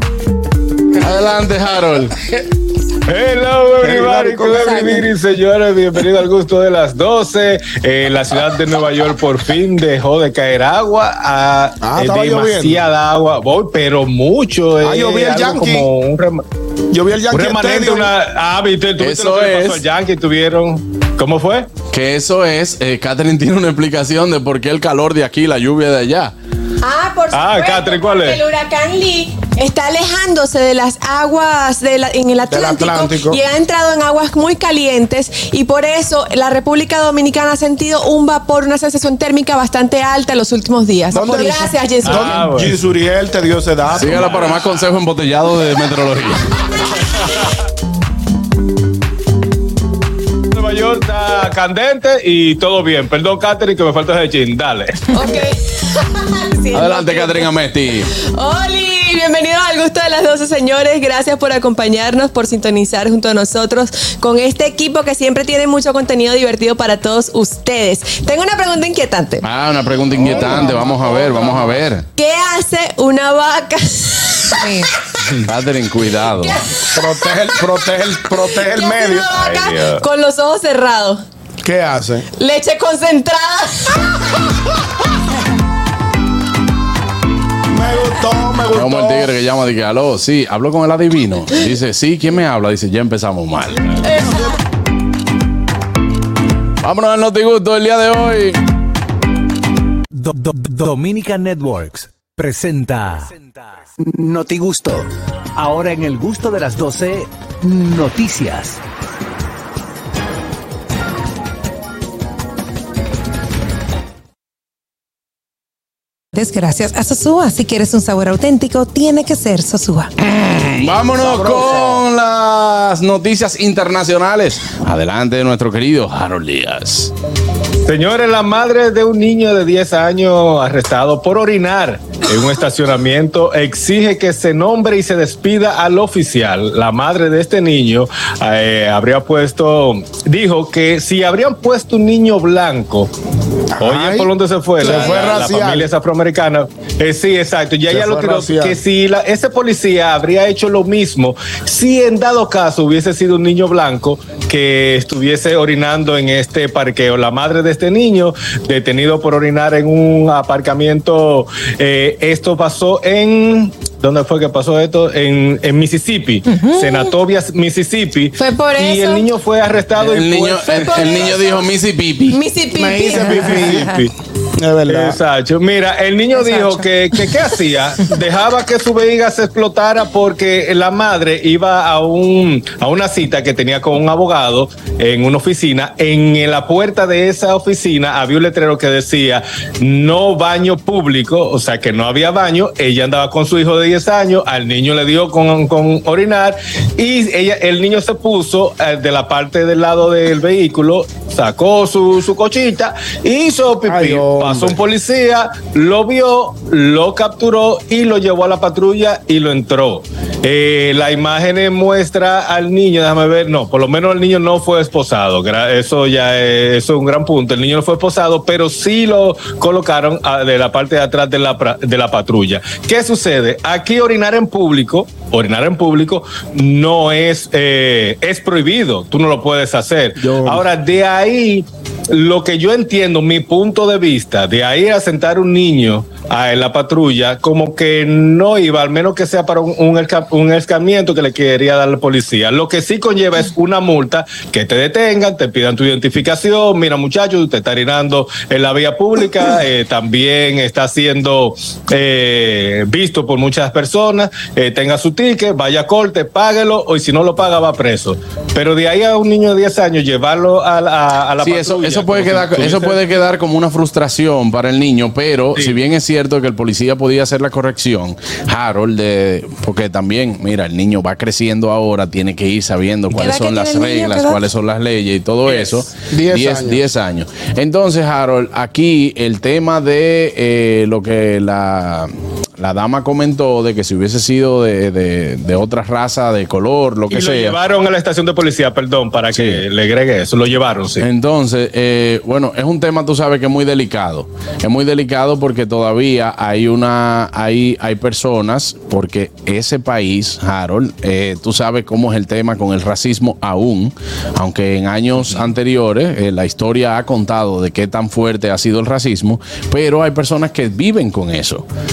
Adelante, Harold. Hello, everybody, Everybody, ¿cómo good evening, señores. Bienvenido al gusto de las 12. Eh, la ciudad de Nueva York por fin dejó de caer agua. Ah, Ah, eh, estaba demasiada agua, voy, pero mucho. Ah, eh, llovió el algo Yankee. Como un, rem- Yo vi el Yankee un remanente, Stadium. una. Ah, viste, ¿tú viste Eso lo que le es. pasó al Yankee? Tuvieron. ¿Cómo fue? Que eso es, eh, Catherine tiene una explicación de por qué el calor de aquí y la lluvia de allá. Ah, por Ah, supuesto, Catherine, ¿cuál porque es? El huracán Lee está alejándose de las aguas de la- en el Atlántico, Atlántico. y ha entrado en aguas muy calientes y por eso la República Dominicana ha sentido un vapor, una sensación térmica bastante alta en los últimos días. ¿Dónde- Gracias, Jesús. ¿Dónde? Ah, bueno. Gis Uriel te dio ese dato. Sígala para más consejos embotellados de meteorología. Nueva York está candente y todo bien. Perdón, Catherine, que me falta de chin. Dale. Ok. Sí, Adelante, Catherine Amesti. Oli, bienvenidos al gusto de las 12 señores. Gracias por acompañarnos, por sintonizar junto a nosotros con este equipo que siempre tiene mucho contenido divertido para todos ustedes. Tengo una pregunta inquietante. Ah, una pregunta inquietante. Vamos a ver, vamos a ver. ¿Qué hace una vaca? Sí. Catherine, cuidado. Protege, el- protege, el- protege ¿Qué el hace medio. una vaca Ay, Dios. con los ojos cerrados? ¿Qué hace? Leche concentrada. Me gustó, me gustó. Como el tigre que llama, dice, aló, sí, hablo con el adivino. Dice, sí, ¿quién me habla? Dice, ya empezamos mal. Eh. Vámonos al notigusto el día de hoy. Do- do- do- Dominica Networks presenta Notigusto. Ahora en el gusto de las 12, noticias. Desgracias a Sosúa. Si quieres un sabor auténtico, tiene que ser Sosúa. Vámonos con las noticias internacionales. Adelante, nuestro querido Harold Díaz. Señores, la madre de un niño de 10 años arrestado por orinar en un estacionamiento exige que se nombre y se despida al oficial. La madre de este niño eh, habría puesto, dijo que si habrían puesto un niño blanco, Ay, oye, ¿por dónde se fue? se la, fue la- la racial. familia es afroamericana. Eh, sí, exacto. Ya Se ella lo fue tiró, racial. que si la- ese este policía habría hecho lo mismo, si en dado caso hubiese sido un niño blanco que estuviese orinando en este parqueo. La madre de este niño, detenido por orinar en un aparcamiento, eh, esto pasó en... ¿Dónde fue que pasó esto? En, en Mississippi, Senatobia, Mississippi. Fue por Y eso. el niño fue arrestado El y fue- niño, el, el niño dijo Missy Pipi. Missy Pipi. Me hice pipí. Es verdad. Exacto. Mira, el niño dijo que, que ¿qué hacía? Dejaba que su vejiga se explotara porque la madre iba a, un, a una cita que tenía con un abogado en una oficina. En la puerta de esa oficina había un letrero que decía no baño público, o sea que no había baño. Ella andaba con su hijo de 10 años, al niño le dio con, con orinar y ella, el niño se puso eh, de la parte del lado del vehículo, sacó su, su cochita, hizo pipí, Ay, hombre. Pasó un policía, lo vio, lo capturó y lo llevó a la patrulla y lo entró. Eh, la imagen muestra al niño, déjame ver, no, por lo menos el niño no fue esposado. gra- Eso ya es, eso es un gran punto. El niño no fue esposado, pero sí lo colocaron a- de la parte de atrás de la, pra- de la patrulla. ¿Qué sucede? Aquí orinar en público, orinar en público no es, eh, es prohibido. Tú no lo puedes hacer. Yo- Ahora, de ahí lo que yo entiendo, mi punto de vista, de ahí a sentar un niño a- en la patrulla, como que no iba, al menos que sea para un, un, esca- un escamiento que le quería dar la policía. Lo que sí conlleva es una multa, que te detengan, te pidan tu identificación, mira muchachos, usted está orinando en la vía pública, eh, también está siendo eh, visto por muchas personas, eh, tenga su ticket, vaya a corte, páguelo, o si no lo paga va preso. Pero de ahí a un niño de 10 años, llevarlo a, la- a, a la Sí, eso, patrulla, eso, puede como si quedar, eso estuviese- puede quedar como una frustración para el niño, pero si bien es cierto que el policía podía hacer la corrección, Harold, de- porque también, mira, el niño va creciendo ahora, tiene que ir sabiendo cuáles edad que son las tiene el niño? reglas, ¿Qué edad? cuáles son las leyes y todo eso. Diez 10 años. 10 años. Entonces, Harold, aquí el tema de eh, lo que la, la dama comentó, de que si hubiese sido de, de- de otra raza, de color, lo Y que lo sea. llevaron a la estación de policía, perdón, para que le agregue eso. Lo llevaron, sí. Entonces, eh, bueno, es un tema, tú sabes, que es muy delicado. Es muy delicado porque todavía hay una, hay, hay personas, porque ese país, Harold, eh, tú sabes cómo es el tema con el racismo aún, aunque en años anteriores eh, la historia ha contado de qué tan fuerte ha sido el racismo, pero hay personas que viven con eso